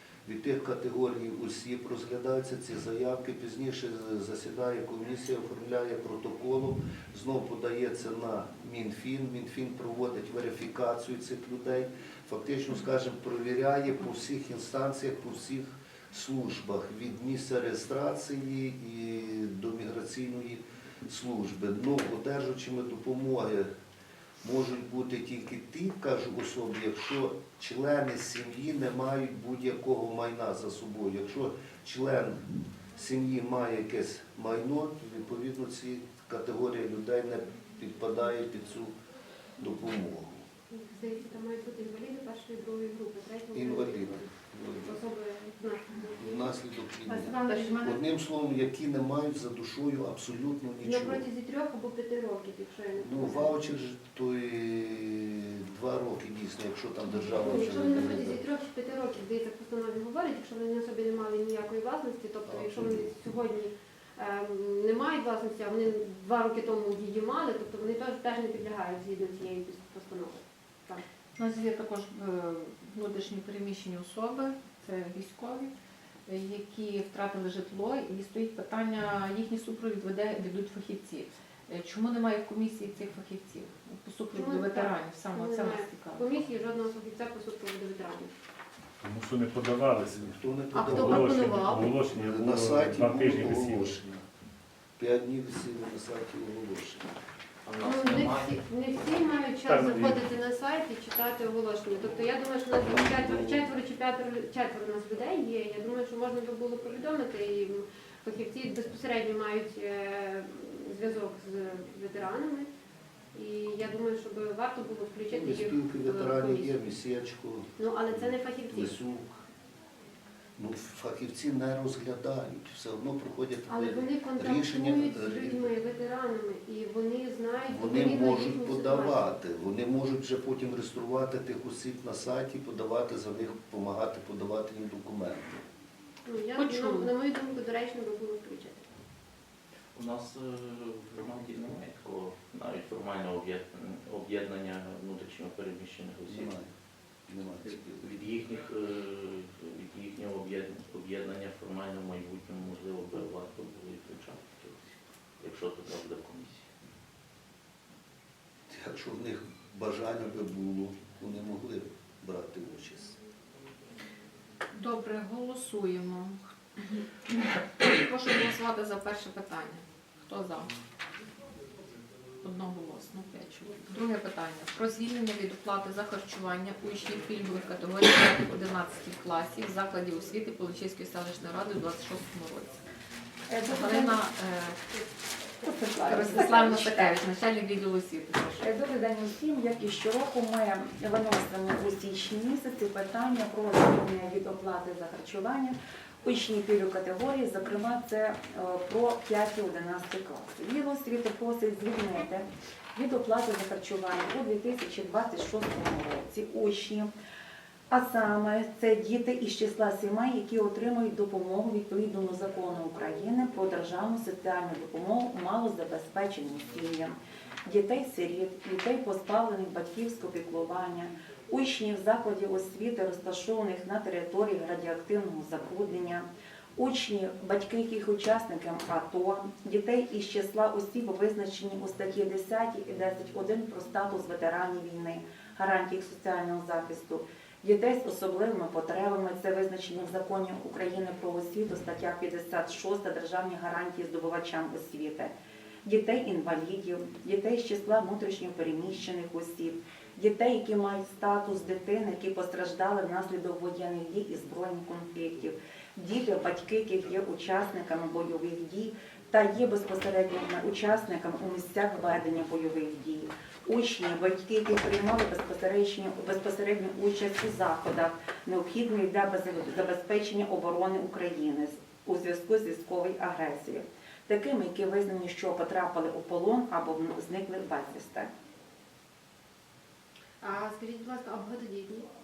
від тих категорій осіб, розглядаються ці заявки, пізніше засідає комісія, оформляє протоколом, знов подається на Мінфін. Мінфін проводить верифікацію цих людей, фактично, скажімо, провіряє по всіх інстанціях, по всіх службах від місця реєстрації і до міграційної служби. Ну, одержувачами допомоги можуть бути тільки ті, кажу особи, якщо члени сім'ї не мають будь-якого майна за собою. Якщо член сім'ї має якесь майно, то відповідно ці категорія людей не підпадає під цю допомогу. Здається, там мають бути інваліди першої другої групи, третьої. Інваліди. Внаслідок війни. Одним словом, які не мають за душою абсолютно На нічого. протязі трьох або п'яти років, якщо я не Ну, ваучер ж то і два роки дійсно, якщо там держава Ну, вже Якщо вони на протязі трьох чи п'яти років, здається, в постанові говорять, якщо вони на собі не мали ніякої власності, тобто якщо вони сьогодні ем, не мають власності, а вони два роки тому її мали, тобто вони теж, не підлягають згідно цієї пос- постанови. У нас є також е, внутрішні переміщені особи, це військові, е, які втратили житло, і стоїть питання, їхній супровід веде, ведуть фахівці. Е, Чому немає в комісії цих фахівців по супровіду Чому ветеранів? Саме це нас немає? В комісії жодного фахівця по супроводу ветеранів. Тому що не подавалися. Ніхто не А хто подав. Оголошення, пропонував? оголошення На було сайті два тижні було висіло. оголошення. П'ять днів висіло на сайті оголошення. Ну, не всі, не всі мають час Так, заходити на сайт і читати оголошення. Тобто я думаю, що у нас четверо, четверо чи п'ятеро четверо у нас людей є. Я думаю, що можна би було повідомити і фахівці безпосередньо мають е, зв'язок з ветеранами. І я думаю, що би варто було включити Ну, їх Спілки в ветеранів є, комісію. Ну, але це не фахівці. Лисюк. Ну, фахівці не розглядають, все одно проходять Але вони рішення. контактують з людьми, ветеранами, і вони знають Вони можуть подавати, вони можуть вже потім реєструвати тих осіб на сайті, подавати за них, допомагати подавати їм документи. Ну, я, ну, на мою думку, доречно би було включити. У нас е, в громаді немає такого навіть формального об'єднання- об'єднання внутрішньо переміщених осіб. Немає. Немає. Від- їхніх е, від їхнього об'єднання, об'єднання формально в майбутньому можливо би варто було і включати якщо то так буде в комісії. Якщо в них бажання би було, вони могли б брати участь. Добре, голосуємо. Прошу голосувати за перше питання. Хто за? Одноголосно, п'ять чоловік. Друге питання. Про звільнення від оплати за харчування учнів пільгових категорій 5-11 класів закладів освіти Поличівської селищної ради у 26 році. Галина е, Ростиславівна Сакевич, начальник відділу освіти. Е, Добрий день усім. Як і щороку, ми виносимо у січні місяці питання про звільнення від оплати за харчування учнів пільгової категорії, зокрема, це е, про 5-11 класи. Відділ освіти просить звільнити від оплати за харчування у 2026 році учнів. А саме це діти із числа сімей, які отримують допомогу відповідно до закону України про державну соціальну допомогу малозабезпеченим сім'ям дітей-сиріт, дітей, позбавлених батьківського піклування, учнів закладів освіти, розташованих на території радіоактивного забруднення, учнів, батьки яких учасників АТО, дітей із числа осіб, визначені у статті 10 і 10.1 про статус ветеранів війни, гарантії соціального захисту, дітей з особливими потребами, це визначені в законі України про освіту, стаття 56 державні гарантії здобувачам освіти дітей-інвалідів, дітей з числа внутрішньо переміщених осіб, дітей, які мають статус дитини, які постраждали внаслідок воєнних дій і збройних конфліктів, діти, батьки, яких є учасниками бойових дій та є безпосередніми учасниками у місцях ведення бойових дій, учні, батьки, які приймали безпосередню, безпосередню участь у заходах, необхідних для без- забезпечення оборони України у зв'язку з військовою агресією такими, які визнані, що потрапили у полон або зникли безвісти. А скажіть, будь ласка, а багатодітні?